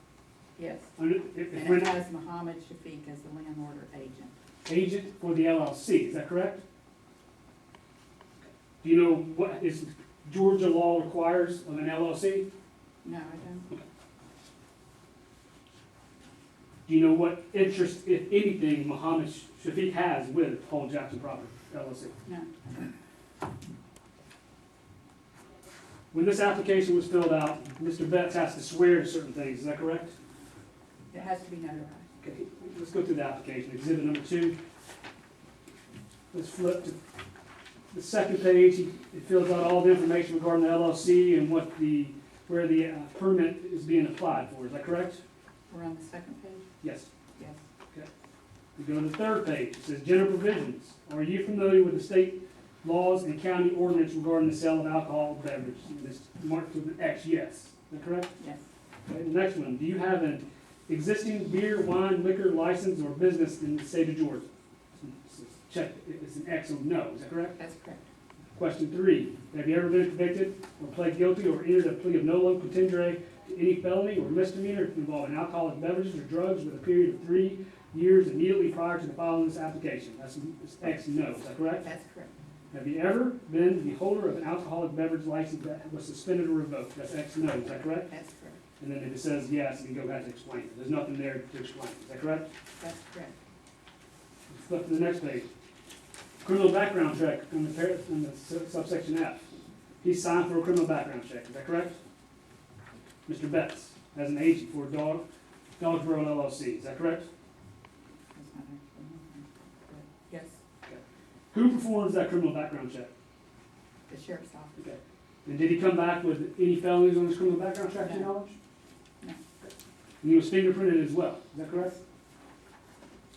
yes. Under, if, if And it rent has Mohammed Shafiq as the landlord or agent. agent for the LLC, is that correct? Do you know what, is Georgia law requires of an LLC? No, I don't. Do you know what interest, if anything, Mohammed Shafiq has with Paul Jackson Property LLC? No. When this application was filled out, Mr. Betts has to swear to certain things, is that correct? It has to be notarized. Okay, let's go through the application, exhibit number two. Let's flip to the second page, it fills out all the information regarding the LLC and what the, where the uh, permit is being applied for, is that correct? We're on the second page? Yes. Yes. We go to the third page, it says general provisions. Are you familiar with the state laws and county ordinance regarding the sale of alcohol beverages? And It's marked with an X, yes, is that correct? Yes, Okay, the next one, do you have an existing beer, wine, liquor license or business in the state of Georgia? Check, it's an X or no, is that correct? that's correct. Question three, have you ever been convicted or pled guilty or entered a plea of nolo contendere to any felony or misdemeanor involving alcoholic beverages or drugs with a period of three years immediately prior to the filing of this application? That's it's X, no, is that correct? That's correct. Have you ever been the holder of an alcoholic beverage license that was suspended or revoked? That's X, no, is that correct? That's correct. And then if it says yes, you go back and explain it. There's nothing there to explain. Is that correct? That's correct. Let's flip to the next page. Criminal background check on the, par- on the su- subsection F. He signed for a criminal background check. Is that correct? Mr. Betts, as an agent for Dog, Dogsboro LLC. Is that correct? That's not actually notarized. Correct. Yes, Who performs that criminal background check? the sheriff's office. Okay. And did he come back with any felonies on his criminal background check, to your No. knowledge? No. And he was fingerprinted as well, is that correct?